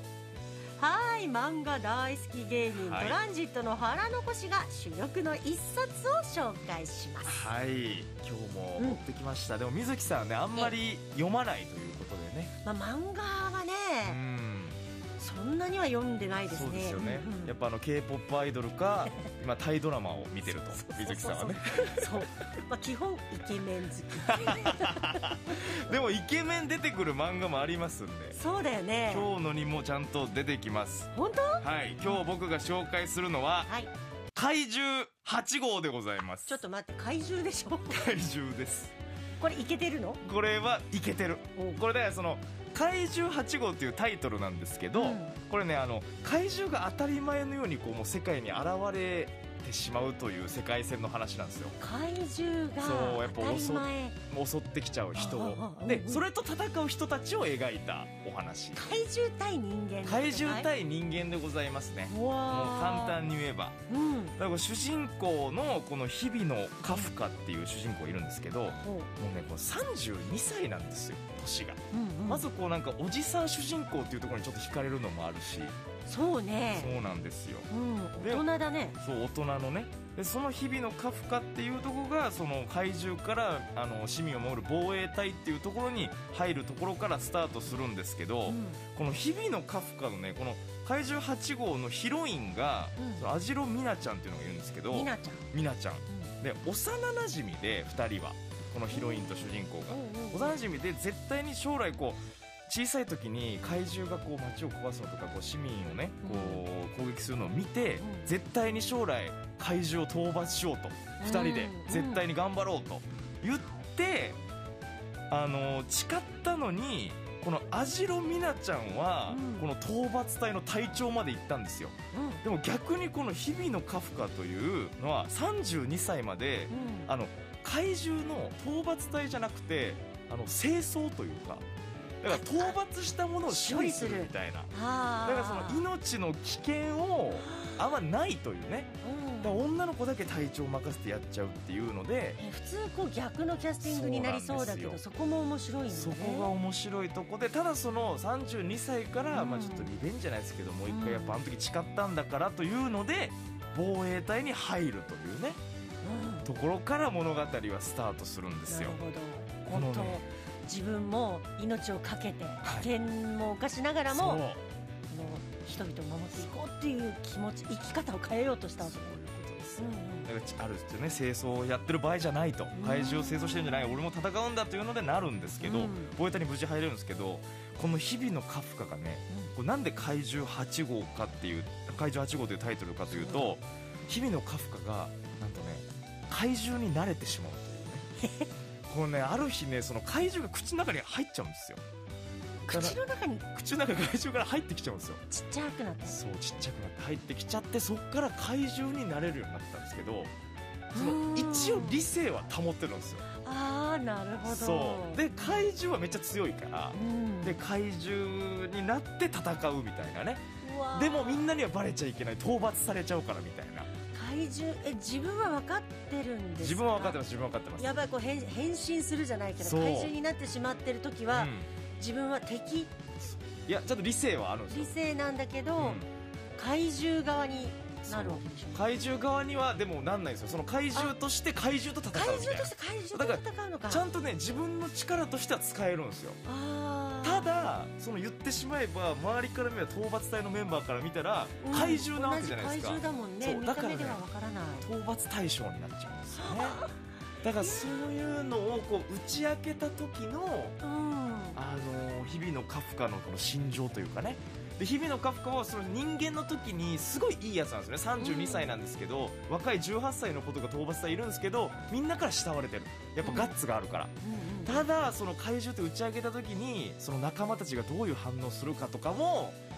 画はい漫画大好き芸人、はいトランジットの腹残しが珠玉の一冊を紹介しますはい今日も持ってきました、でも水木さんはねあんまり読まないということでねまあ、漫画はうね、んそんなには読んでないですそねうですよね、うんうんやっぱあの k p o p アイドル か今タイドラマを見てると水木さんはねそう、まあ、基本イケメン好きでもイケメン出てくる漫画もありますんでそうだよね今日のにもちゃんと出てきます本当ははい今日僕が紹介するのはい怪獣8号でございますちょっと待って怪獣でしょ怪獣ですこれイケてるのこれはいけてるおこれだからその「怪獣8号」っていうタイトルなんですけど、うんこれねあの怪獣が当たり前のようにこうもう世界に現れてしまうという世界線の話なんですよ怪獣そうやがっぱ当たり襲う前もう襲ってきちゃう人あをああうんでうんそれと戦う人たちを描いたお話怪獣対人間怪獣対人間でございますねうもう簡単に言えば単うんだから主人公のこの日々のカフカっていう主人公いるんですけどもおううねこう32歳なんですよ年がうんうんまずこうなんかおじさん主人公っていうところにちょっと惹かれるのもあるしそうねそうなんですようんで大人だねそう大人のねでその日々のカフカっていうところがその怪獣からあの市民を守る防衛隊っていうところに入るところからスタートするんですけど、うんこの日々のカフカのねこの怪獣8号のヒロインが、うんそのアジロミナちゃんっていうのがいるんですけどみなちゃんミナちゃんで幼なじみで2人はこのヒロインと主人公が、うんうんうん幼なじみで絶対に将来こう小さい時に怪獣がこう街を壊すのとかこう市民をねこう攻撃するのを見て、うん絶対に将来怪獣を討伐しようと2人でうん絶対に頑張ろうと言って、あの誓ったのにこのアジロミナちゃんはうこんの討伐隊の隊長まで行ったんですようんでも逆にこの日々のカフカというのは32歳までうんあの怪獣の討伐隊じゃなくてあの清掃というかだから討伐したものを処理す処理するるみたいなだあかーらその命の危険をあんまないというねうんだから女の子だけ隊長を任せてやっちゃうっていうのでえ普通こう逆のキャスティングになりそうだけそうなんどですそこも面白いんだねそこが面白いとこでただその32歳から、うんまあ、ちょっとリベンジじゃないですけどもう一うん回やっぱあの時誓ったんだからというので防衛隊に入るというねうんところから物語はスタートするんですよなるこほのど本当、ね自分も命を懸けてい危険も犯しながらも、そうあの人々を守っていこうっていう気持ち生き方を変えようとしたわけそういうことですうよんうんだからちあるってね清掃をやってる場合じゃないとん怪獣を清掃してるんじゃない俺も戦うんだというのでなるんですけうどん防衛隊に無事入れるんですけどこの日々のカフカがねこれなんで怪獣8号かっていう怪獣8号というタイトルかというと日々のカフカがなんとね怪獣に慣れてしまうと いうねこのねある日ねその怪獣が口の中に入っちゃうんですよ口の中に口の中怪獣から入ってきちゃうんですよちっちゃくなったそうちっちゃくなって入ってきちゃってそっから怪獣になれるようになったんですけどその一応理性は保ってるんですよああなるほどそうで怪獣はめっちゃ強いからうんで怪獣になって戦うみたいなねうわーでもみんなにはバレちゃいけない討伐されちゃうからみたいな怪獣え自分は分かってるんですか自分は分かってますす自分は分かってますやばいこう変変身するじゃないけどそう怪獣になってしまってる時は、うん自分は敵いやちょっと理性はあるん理ですよ性なんだけど、うん怪獣側になるわけでしょ怪獣側にはでもなんないんですよその怪獣として怪獣と戦怪うみた獣いとなして怪獣と戦うのかちゃんとね自分の力としては使えるんですよあーただその言ってしまえば周りから見れば討伐隊のメンバーから見たらうん怪獣なわけじゃないですか、同じ怪獣だもんねそう見だたからね目ではわからない討伐対象になっちゃうんですよ ねだからそういうのをこう打ち明けた時の、うんあのー日々のカフカのこの心情というかねで日々のカフカはその人間の時にすごいいいやつなんですよねう32ん歳なんですけど、若い18歳の子とか討伐隊いるんですけどみんなから慕われてるやっぱガッツがあるから、うんうんただその怪獣って打ち上げた時にその仲間たちがどういう反応するかとかも